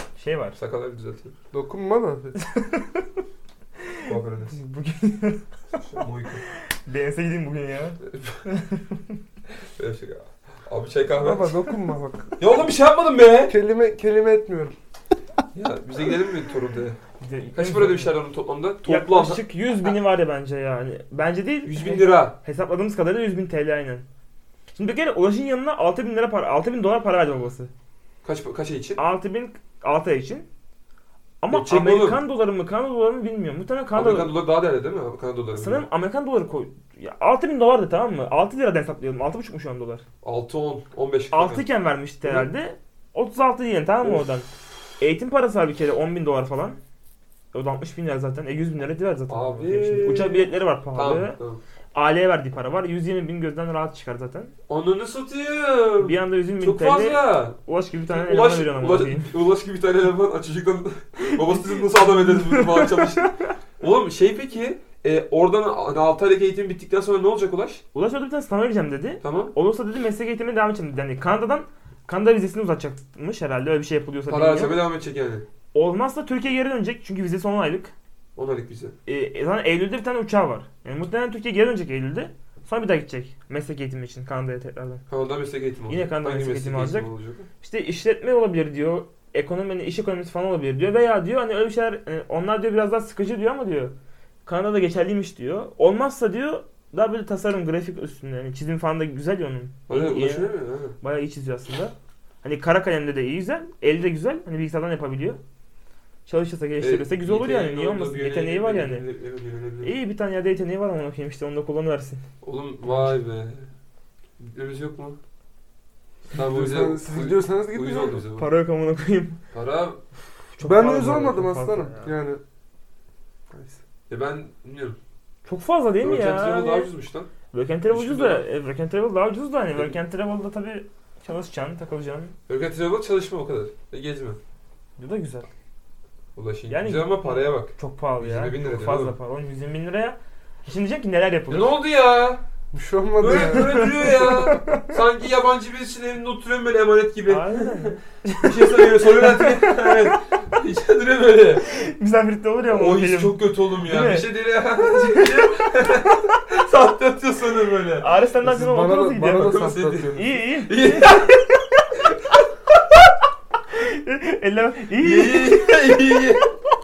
Şey var. Sakalları düzeltiyorum. dokunma da. Kuaföre nasıl? Bugün Moyku. BNS'e gideyim bugün ya. Böyle şey ya. Abi çay kahve. Baba dokunma bak. Ya oğlum bir şey yapmadım be. Kelime kelime etmiyorum. Ya bize gidelim mi Toronto'ya? Gide- Kaç para ödemişler onun toplamda? Toplam. Yaklaşık 100 bini var ya bence yani. Bence değil. 100 bin lira. Hesapladığımız kadarıyla 100 bin TL aynen. Şimdi bir kere Ulaş'ın yanına 6 bin lira para, 6 bin dolar para verdi babası. Kaç kaç ay için? 6 bin, 6 ay için. Ama Çek oğlum. Amerikan doları mı, Kanada doları mı bilmiyorum. Muhtemelen Kanada Amerikan doları. doları daha değerli değil mi? Kanada doları. Sanırım Amerikan doları koy. Ya 6 bin dolardı tamam mı? 6 liradan hesaplayalım. 6,5 mu şu an dolar? 6 10 15 6 iken vermişti Hı. herhalde. 36 diyelim tamam mı Of. oradan? Eğitim parası var bir kere 10 bin dolar falan. O da 60 bin lira zaten. E 100 bin lira diver zaten. Abi. Şimdi uçak biletleri var pahalı. Tamam, tamam. Aileye verdiği para var. 120 bin gözden rahat çıkar zaten. Onu ne satayım? Bir anda 120 bin Çok TL fazla. Ulaş gibi bir tane eleman Ulaş, veriyorsun ama. ulaş, diyeyim. ulaş gibi bir tane eleman açıcıktan babası dedim nasıl adam ederiz bunu falan çalıştı. Oğlum şey peki e, oradan 6 aylık eğitim bittikten sonra ne olacak Ulaş? Ulaş orada bir tane sınava gireceğim dedi. Tamam. Olursa dedi meslek eğitimine devam edeceğim dedi. Yani Kanada'dan Kanada vizesini uzatacakmış herhalde öyle bir şey yapılıyorsa Para bilmiyorum. harcamaya devam edecek yani. Olmazsa Türkiye'ye geri dönecek çünkü vizesi 10 aylık. 10 aylık bize. E, zaten Eylül'de bir tane uçağı var. Yani muhtemelen Türkiye geri dönecek Eylül'de. Sonra bir daha gidecek meslek eğitimi için Kanada'ya tekrardan. Kanada meslek eğitimi olacak. Yine Kanada Hangi meslek eğitimi olacak? İşte işletme olabilir diyor. Ekonomi, hani iş ekonomisi falan olabilir diyor. Veya diyor hani öyle bir şeyler hani onlar diyor biraz daha sıkıcı diyor ama diyor Kanada'da geçerliymiş diyor. Olmazsa diyor daha böyle tasarım, grafik üstünde. Yani çizim falan da güzel ya onun. Öyle İyi- ulaşıyor mu? Ha. Bayağı iyi çiziyor aslında. Hani kara kalemde de iyi güzel. Eli de güzel. Hani bilgisayardan yapabiliyor. Çalışırsa geliştirirse güzel E, olur yani. Niye olmasın? Yeteneği var yani. İyi bir tane yerde yeteneği var ama okuyayım işte onu da kullanıversin. Oğlum vay be. Önümüz yok mu? Tamam o yüzden Gidiyorsanız, siz gidiyorsanız uyuz oldu gitmeyin. bize bu. Para yok amına koyayım. Para Çok Ben fazla uyuz bu arada, olmadım çok fazla aslanım. ya. Yani. ya ben bilmiyorum. Çok fazla değil mi Work and ya? travel Hani- daha ucuzmuş lan. Work and Travel Üç ucuz bin da, dolar. e, Work and Travel daha ucuz da hani Evet. Work and Travel'da tabii çalışacaksın, takılacaksın. Work and travel çalışma o kadar. E gezme. Bu da güzel. Ulaşın. Yani- Güzel ama paraya bak. Çok pahalı ya. 120 bin lira Çok değil mi? fazla para. Oğlum 120 bin liraya. Şimdi diyeceksin ki neler Ya yapılır? ne oldu ya? Bir şey olmadı Böyle ya. böyle duruyor ya. Sanki yabancı birisinin evinde oturuyorum böyle emanet gibi. Aynen. Bir şey soruyor, soruyor artık. evet. İşte duruyor böyle. Misafirlikte olur ya ama O his film. çok kötü oğlum Değil ya. mi? Bir şey değil ya. Sahte atıyor sanırım böyle. Arif senden Siz sonra bana otururdu da, bana gidiyor. da Bakın saklatıyorsunuz. İyi iyi. İyi, Elle iyi. iyi. iyi, iyi.